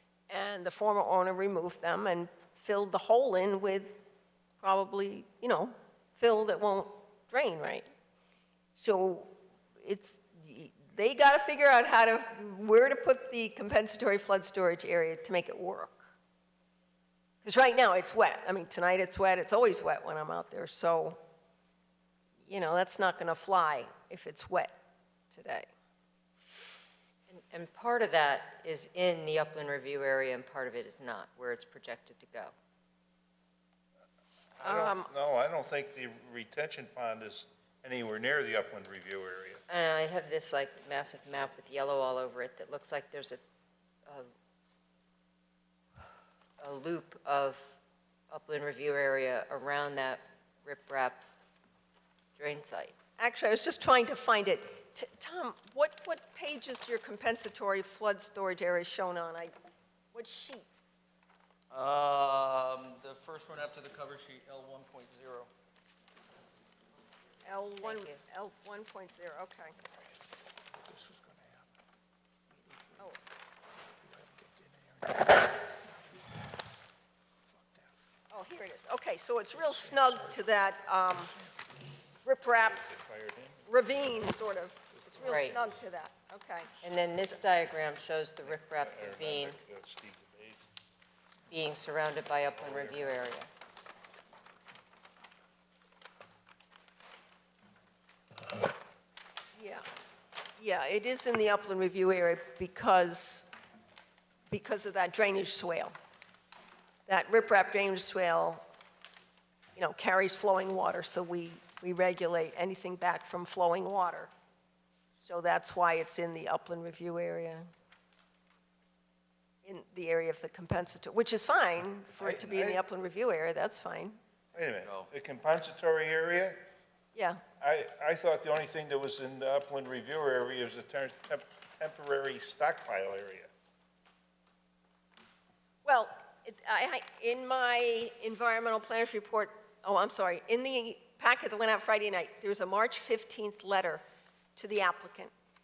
and the former owner removed them and filled the hole in with probably, you know, fill that won't drain right. So it's, they got to figure out how to, where to put the compensatory flood storage area to make it work. Because right now, it's wet. I mean, tonight it's wet, it's always wet when I'm out there, so, you know, that's not going to fly if it's wet today. And- And part of that is in the upland review area and part of it is not, where it's projected to go. I Um, don't, no, I don't think the retention pond is anywhere near the upland review area. And I have this like massive map with yellow all over it that looks like there's a, a, a loop of upland review area around that riprap drain site. Actually, I was just trying to find it. T- Tom, what, what page is your compensatory flood storage area shown on? I, what sheet? Um, the first one after the cover sheet, L one point zero. L one, Thank you. L one point zero, okay. Oh. Oh, here it is. Okay, so it's real snug to that, um, riprap ravine, sort of. It's real Right. snug to that, okay. And then this diagram shows the riprap ravine That's uh, Steve DeBate. being surrounded by upland review area. Yeah, yeah, it is in the upland review area because, because of that drainage swale. That riprap drainage swale, you know, carries flowing water, so we, we regulate anything back from flowing water. So that's why it's in the upland review area, in the area of the compensatory, which is fine for it to be in the I- I- upland review area, that's fine, Wait a minute, the compensatory area? yeah. I, I thought the only thing that was in the upland review area was a ter- temp- temporary stockpile area. Well, it- I, I- in my environmental planners report, oh, I'm sorry, in the packet that went out Friday night, there was a March 15th letter to the applicant,